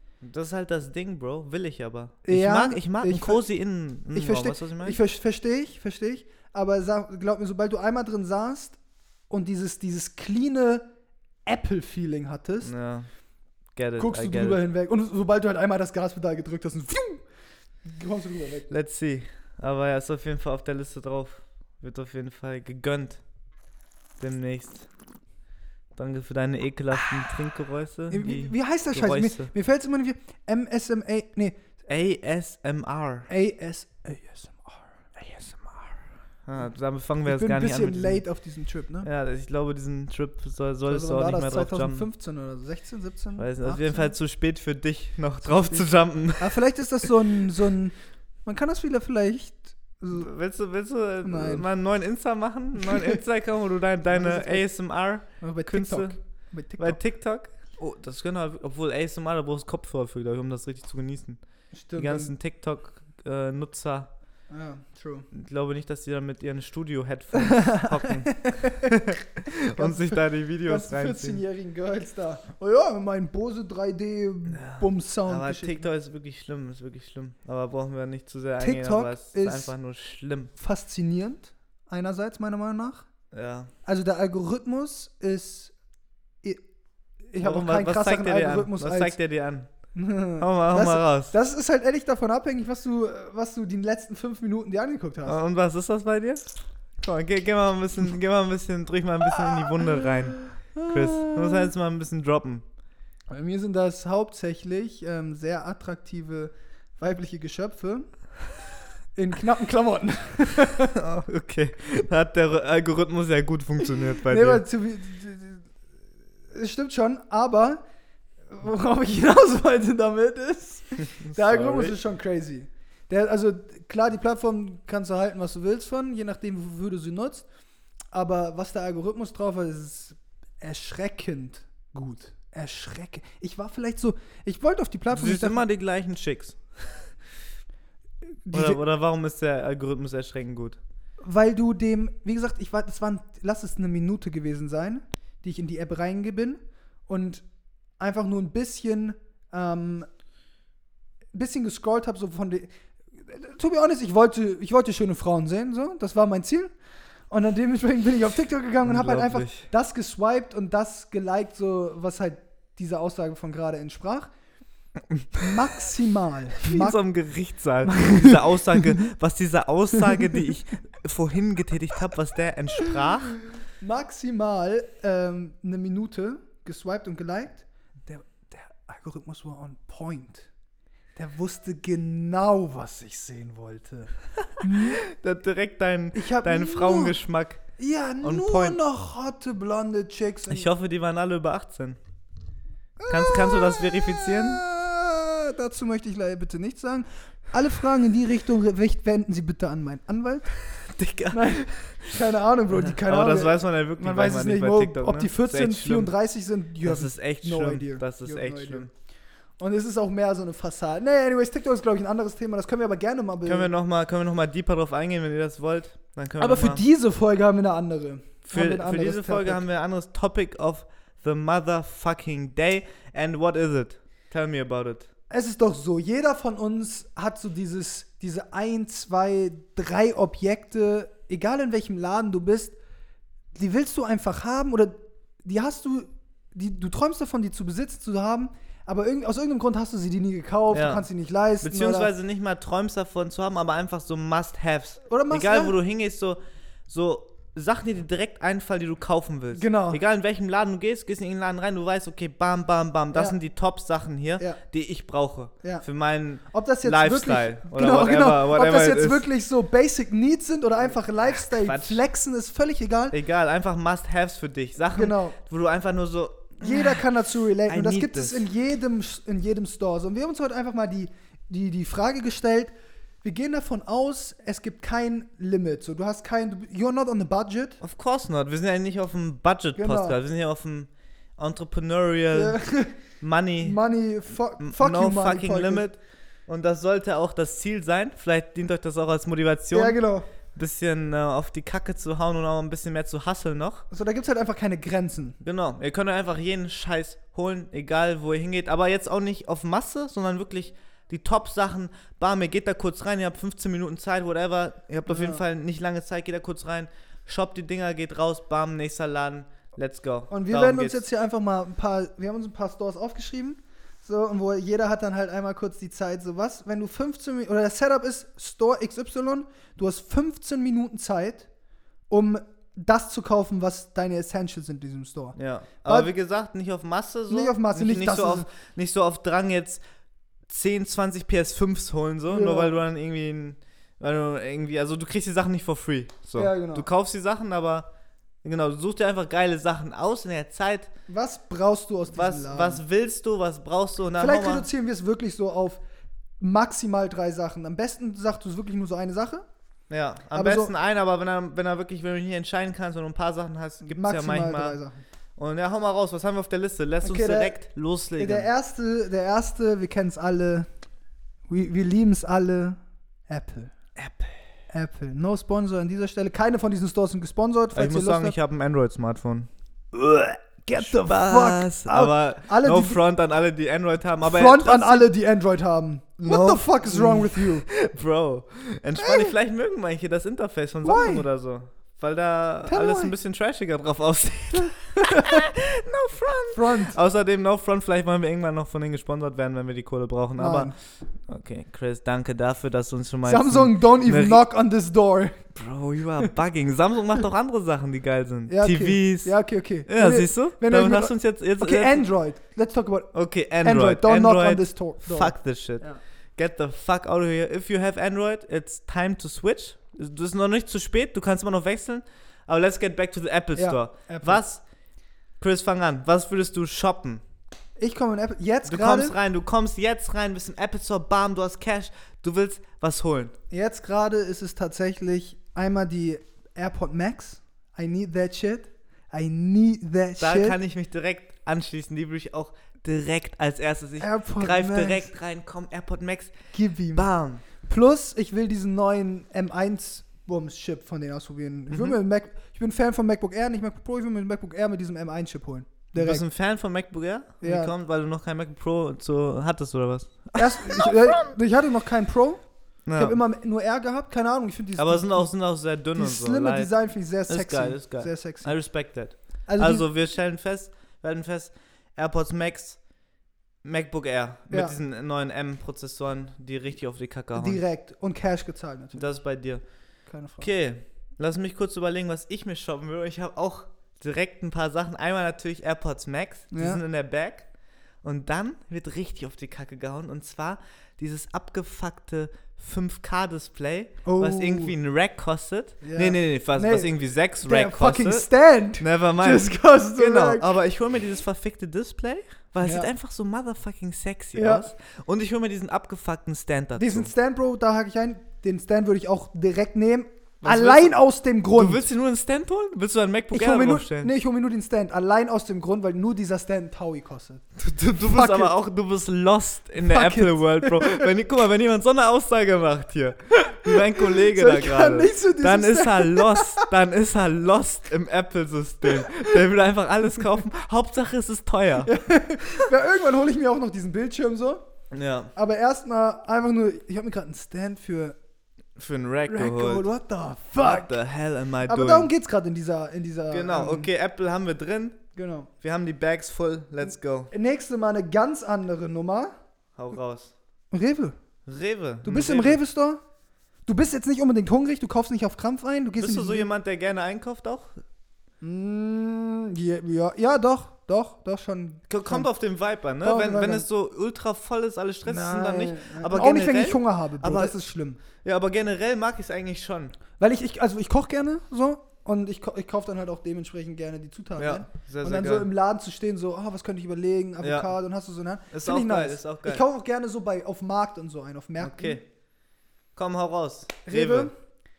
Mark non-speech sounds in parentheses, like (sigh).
Das ist halt das Ding, Bro. Will ich aber. Ich Ja, mag, ich mag ich einen ver- cozy Innen. Ich Innenraum, verstehe, Weißt du, was ich meine? ich ver verstehe ich, verstehe ich. Aber sag, glaub mir, sobald du einmal drin saßt und dieses, dieses cleane Apple-Feeling hattest, ja. Get it, guckst I du get drüber it. hinweg. Und sobald du halt einmal das Gaspedal gedrückt hast, und fium, kommst du drüber weg. Let's see. Aber ja, ist auf jeden Fall auf der Liste drauf. Wird auf jeden Fall gegönnt. Demnächst. Danke für deine ekelhaften Trinkgeräusche. Ah. Wie, Die wie heißt der Scheiß? Mir, Geräusche. mir fällt es immer nicht. MSMA, nee, ASMR. AS, ASMR. ASMR. Ah, damit fangen Ich wir jetzt bin gar ein nicht an. bisschen mit diesem- late auf diesen Trip, ne? Ja, ich glaube, diesen Trip soll, solltest wann du auch war nicht mehr das? drauf jumpen. 2015 oder so? 16, 17? Weiß nicht, auf jeden 18? Fall zu spät für dich, noch drauf zu jumpen. Ah, Aber vielleicht ist das so ein, so ein. Man kann das wieder vielleicht So, Willst du, willst du äh, Nein. mal einen neuen Insta machen? Einen neuen Insta-Account, wo du (laughs) dein, deine Das ASMR aber bei Künste. TikTok. Bei bei TikTok. TikTok. Oh, das können wir, obwohl ASMR, da brauchst du Kopfhörer für, glaub ich, um das richtig zu genießen. Die Stimmt. ganzen TikTok-Nutzer, Ja, (laughs) true. ich glaube nicht, dass die da mit (laughs) ihren Studio-Headphones hocken und sich da die Videos Ganz reinziehen. 14-jährigen Girls da. Oh ja, mein Bose 3D-Bums-Sound. Aber TikTok ist wirklich schlimm, ist wirklich schlimm. Aber brauchen wir nicht zu sehr eingehen, TikTok aber es ist ist- einfach nur schlimm. faszinierend, einerseits, meiner Meinung nach. Ja. Also der Algorithmus ist. Ich, ich habe auch Warum- keinen was krasseren zeigt er dir an? Algorithmus Was als. zeigt er dir an? das, Hau mal, hau mal raus. (laughs) das ist halt ehrlich davon abhängig, was du, was du die letzten fünf Minuten dir angeguckt hast. Und was ist das bei dir? Komm, mal, geh, geh mal ein bisschen, geh mal ein bisschen, drück mal ein bisschen in die Wunde rein, Oh, Chris. Du musst halt jetzt mal ein (laughs) bisschen droppen. (laughs) Bei mir sind das hauptsächlich ähm, sehr attraktive weibliche Geschöpfe in knappen Klamotten. Ah, okay. Da hat der Algorithmus ja gut funktioniert bei Nee, aber dir. zu, viel- es stimmt schon, aber worauf ich hinaus wollte damit ist, der Algorithmus Sorry. ist schon crazy. Der, also klar, die Plattform kannst du halten, was du willst von, je nachdem, wofür du sie nutzt. Aber was der Algorithmus drauf hat, ist erschreckend gut. Erschreckend. Ich war vielleicht so, ich wollte auf die Du Plattform. ich siehst dachte, immer die gleichen Chicks. die- Oder, oder warum ist der Algorithmus erschreckend gut? weil du dem, wie gesagt, ich war, das waren, lass es eine Minute gewesen sein, die ich in die App reinge bin und einfach nur ein bisschen, ähm, ein bisschen gescrollt habe, so von den. To be honest, ich wollte, ich wollte schöne Frauen sehen, so, das war mein Ziel. Und dann dementsprechend bin ich auf TikTok gegangen und habe halt einfach Unglaublich. das geswiped und das geliked, so was halt dieser Aussage von gerade entsprach. Maximal. Wie in Max so (laughs) einem Gerichtssaal. Diese Aussage, was diese Aussage, die ich vorhin getätigt habe, was der entsprach. maximal ähm, eine Minute geswiped und geliked. Der, der Algorithmus war on point. Der wusste genau, was ich sehen wollte. Der hat direkt deinen, Ich hab deinen nur- Frauengeschmack. Ja, On nur point. noch hotte blonde Chicks. Ich hoffe, die waren alle über 18. Kannst, kannst du das verifizieren? Äh, dazu möchte ich leider bitte nichts sagen. Alle Fragen in die Richtung richt- wenden Sie bitte an meinen Anwalt. Digga. Keine Ahnung, Bro. Die, keine Aber Ahnung. das weiß man ja wirklich man weiß es manchmal nicht, bei wo, TikTok, ob ne? die Das ist 14, echt schlimm. 34 sind. You Das have ist echt no schlimm. idea. Das ist You have echt no idea. schlimm. Und es ist auch mehr so eine Fassade. Nee, anyways, TikTok ist, glaube ich, ein anderes Thema. Das können wir aber gerne mal be- Können wir nochmal noch mal deeper drauf eingehen, wenn ihr das wollt? Dann können wir Aber noch für mal- diese Folge haben wir eine andere. für, haben wir ein für anderes diese Folge Topic. haben wir ein anderes Topic of the motherfucking day. And what is it? Tell me about it. Es ist doch so, jeder von uns hat so dieses, diese ein, zwei, drei Objekte, egal in welchem Laden du bist, die willst du einfach haben oder die hast du, die, du träumst davon, die zu besitzen zu haben, aber irgend, aus irgendeinem Grund hast du sie dir nie gekauft, Ja. du kannst sie nicht leisten. Beziehungsweise nicht mal träumst davon zu haben, aber einfach so Must-Haves. Oder must- Egal, ja. wo du hingehst, so, so Sachen, die dir direkt einfallen, die du kaufen willst. Genau. Egal in welchem Laden du gehst, gehst in den Laden rein, du weißt, okay, bam, bam, bam, das Ja. sind die Top-Sachen hier, Ja. die ich brauche. Ja. Für meinen ob das jetzt Lifestyle wirklich, oder genau, whatever- genau, ob whatever das it jetzt is. wirklich so Basic Needs sind oder einfach Lifestyle Quatsch. flexen, ist völlig egal. Egal, einfach Must-Haves für dich. Sachen, Genau. wo du einfach nur so. Jeder kann dazu relaten. I Und das need gibt es this. in jedem, in jedem Store. So, und wir haben uns heute einfach mal die, die, die Frage gestellt, wir gehen davon aus, es gibt kein Limit. So, du hast kein, du- you're not on the budget. Of course not. Wir sind ja nicht auf dem Budget-Podcast. Genau. Wir sind ja auf dem Entrepreneurial Money. (laughs) money, fuck, fuck Äh, no you, money. fucking Podcast. limit. Und das sollte auch das Ziel sein. Vielleicht dient euch das auch als Motivation, Ja, ein genau. bisschen äh, auf die Kacke zu hauen und auch ein bisschen mehr zu hasseln noch. So, da gibt es halt einfach keine Grenzen. Genau, ihr könnt euch einfach jeden Scheiß holen, egal wo ihr hingeht. Aber jetzt auch nicht auf Masse, sondern wirklich die Top-Sachen. Bam, ihr geht da kurz rein, ihr habt 15 Minuten Zeit, whatever. Ihr habt auf jeden Ja. Fall nicht lange Zeit, geht da kurz rein, shoppt die Dinger, geht raus, bam, nächster Laden, let's go. Und wir Darum werden uns geht's. jetzt hier einfach mal ein paar, wir haben uns ein paar Stores aufgeschrieben. So, und wo jeder hat dann halt einmal kurz die Zeit, so was, wenn du 15 Minuten, oder das Setup ist Store XY, du hast 15 Minuten Zeit, um das zu kaufen, was deine Essentials sind in diesem Store. Ja, aber Aber- wie gesagt, nicht auf Masse so. Nicht auf Masse, nicht nicht, das so, ist auf, nicht so auf Drang jetzt 10, 20 PS5s holen so, nur Ja. weil du dann irgendwie, ein- weil du irgendwie, also du kriegst die Sachen nicht for free. So. Ja, genau. Du kaufst die Sachen, aber genau, du suchst dir einfach geile Sachen aus in der Zeit. Was brauchst du aus diesem Was, Laden? was willst du, was brauchst du? Und dann Vielleicht hau mal- reduzieren wir es wirklich so auf maximal drei Sachen. Am besten sagst du es wirklich nur so eine Sache. Ja, am Aber so- besten ein, aber wenn er, wenn er wirklich, wenn du dich nicht entscheiden kannst und nur ein paar Sachen hast, gibt es ja Maximal drei manchmal. Sachen. Und ja, hau mal raus, was haben wir auf der Liste? Lass Okay, uns der- direkt loslegen. Der erste, der erste, wir kennen es alle. Wir, wir lieben es alle. Apple. Apple. Apple. No Sponsor an dieser Stelle. Keine von diesen Stores sind gesponsert. Also ich Falls muss ihr Lust sagen, habt. ich habe ein Android-Smartphone. Get the Spaß. Aber Alle, no die- front an alle, die Android haben. Aber Front an trotzdem- alle, die Android haben. What No. the fuck is wrong with you? Bro, entspann dich, vielleicht mögen manche das Interface von Samsung Why? oder so. Weil da Tell alles why. ein bisschen trashiger drauf aussieht. (laughs) no (laughs) front. Front. Außerdem, no front, vielleicht wollen wir irgendwann noch von denen gesponsert werden, wenn wir die Kohle brauchen. Nein. Aber, okay, Chris, danke dafür, dass du uns schon mal... jetzt- Samsung, don't even eine- knock on this door. Bro, you are bugging. Samsung macht auch andere Sachen, die geil sind. Ja, okay. TVs. Ja, okay, okay. Ja, Wenn ihr- siehst du? wenn ihr euch Damit mit- hast du uns jetzt... jetzt Okay, jetzt, Android. Let's talk about okay Android. Android. Don't knock on Android, this to- door. Fuck this shit. Ja. Get the fuck out of here. If you have Android, it's time to switch. Es ist noch nicht zu spät, du kannst immer noch wechseln. Aber let's get back to the Apple Ja, Store. Apple. Was? Chris, fang an. Was würdest du shoppen? Ich komme in Apple. Jetzt Du gerade. kommst rein, du kommst jetzt rein, bist im Apple Store, bam, du hast Cash, du willst was holen. Jetzt gerade ist es tatsächlich einmal die AirPod Max. I need that shit. I need that Da shit. kann ich mich direkt anschließen, die will ich auch direkt als erstes. Ich AirPod greif Max. direkt rein, komm, AirPod Max, Gib ihm. bam. Plus, ich will diesen neuen M1 Bums-Chip von denen ausprobieren. Mhm. Ich, will mir einen Mac, ich bin Fan von MacBook Air, nicht MacBook Pro. Ich will mir einen MacBook Air mit diesem M1-Chip holen. Du bist Direkt. ein Fan von MacBook Air? Ja. Wie kommt, weil du noch kein MacBook Pro zu, hattest oder was? Erst, ich, äh, ich hatte noch keinen Pro. Ich Ja. habe immer nur R gehabt. Keine Ahnung. Ich finde dieses. Aber sind auch, sind auch sehr dünn und Dieses so. slimme light. Design finde ich sehr sexy. geil, ist geil. Sehr sexy. I respect that. Also, Also, die- wir stellen fest, werden fest, AirPods Max, MacBook Air mit Ja. diesen neuen M-Prozessoren, die richtig auf die Kacke hauen. direkt und Cash gezahlt natürlich. Das ist bei dir. Keine Frage. Okay, lass mich kurz überlegen, was ich mir shoppen will. Ich habe auch direkt ein paar Sachen. Einmal natürlich AirPods Max, die Ja. sind in der Bag. Und dann wird richtig auf die Kacke gehauen. Und zwar dieses abgefuckte 5K-Display, Oh. was irgendwie ein Rack kostet. Ja. Nee, nee, nee, was, Nee, was irgendwie 6 Der Rack fucking kostet. Stand. Never mind. Just goes to (laughs) Genau, rack. aber ich hole mir dieses verfickte Display, weil es Ja. sieht einfach so motherfucking sexy Ja. aus. Und ich hole mir diesen abgefuckten Stand dazu. Diesen Stand, Bro, da hake ich ein. Den Stand würde ich auch direkt nehmen. Was allein willst aus dem du Grund. willst dir nur einen Stand holen? Willst du ein MacBook Ich Air hole mir, nur- draufstellen? nee, ich hol mir nur den Stand. Allein aus dem Grund, weil nur dieser Stand einen Taui kostet. Du, du Fuck bist it. aber auch, du bist lost in der Fuck it. Apple World, Bro. Wenn, guck mal, wenn jemand so eine Aussage macht hier, wie mein Kollege So, da ich kann Genau, gerade, nicht zu diesem dann ist er lost, dann ist er lost im Apple-System. Der will einfach alles kaufen. Hauptsache es ist teuer. Ja, irgendwann hole ich mir auch noch diesen Bildschirm so. Ja, Aber erstmal einfach nur, ich habe mir gerade einen Stand für für einen Rack, Rack geholt. geholt. What the What fuck? the hell am I Aber doing? darum geht's gerade in dieser, in dieser. Genau, ähm, okay, Apple haben wir drin. Genau. Wir haben die Bags voll. Let's go. Nächste Mal eine ganz andere Nummer. Hau raus. Rewe. Hm, Rewe. Du ein bist im Rewe-Store. Du bist jetzt nicht unbedingt hungrig, du kaufst nicht auf Krampf ein. Du gehst Bist du in so die- jemand, der gerne einkauft auch? Mm, ja, ja, ja, doch, doch, doch schon. Ko- Kommt auf den Vibe an, ne? Kommt auf den Wenn, Vibe wenn an. es so ultra voll ist, alle Stress sind dann nicht. Nein, Aber auch nicht, wenn generell- ich Hunger habe, Bro. aber- das ist schlimm. Ja, aber generell mag ich es eigentlich schon. Weil ich, ich also ich koche gerne so und ich, ko- ich kaufe dann halt auch dementsprechend gerne die Zutaten. Ja, ein. sehr, ne? und sehr dann so geil. im Laden zu stehen, so, ah, was könnte ich überlegen, Ja. Avocado, dann hast du so eine. Ist Find auch ich geil, ist auch geil. Ich kaufe auch gerne so bei auf Markt und so ein, auf Märkten. Okay. Komm, hau raus. Rewe. Rewe.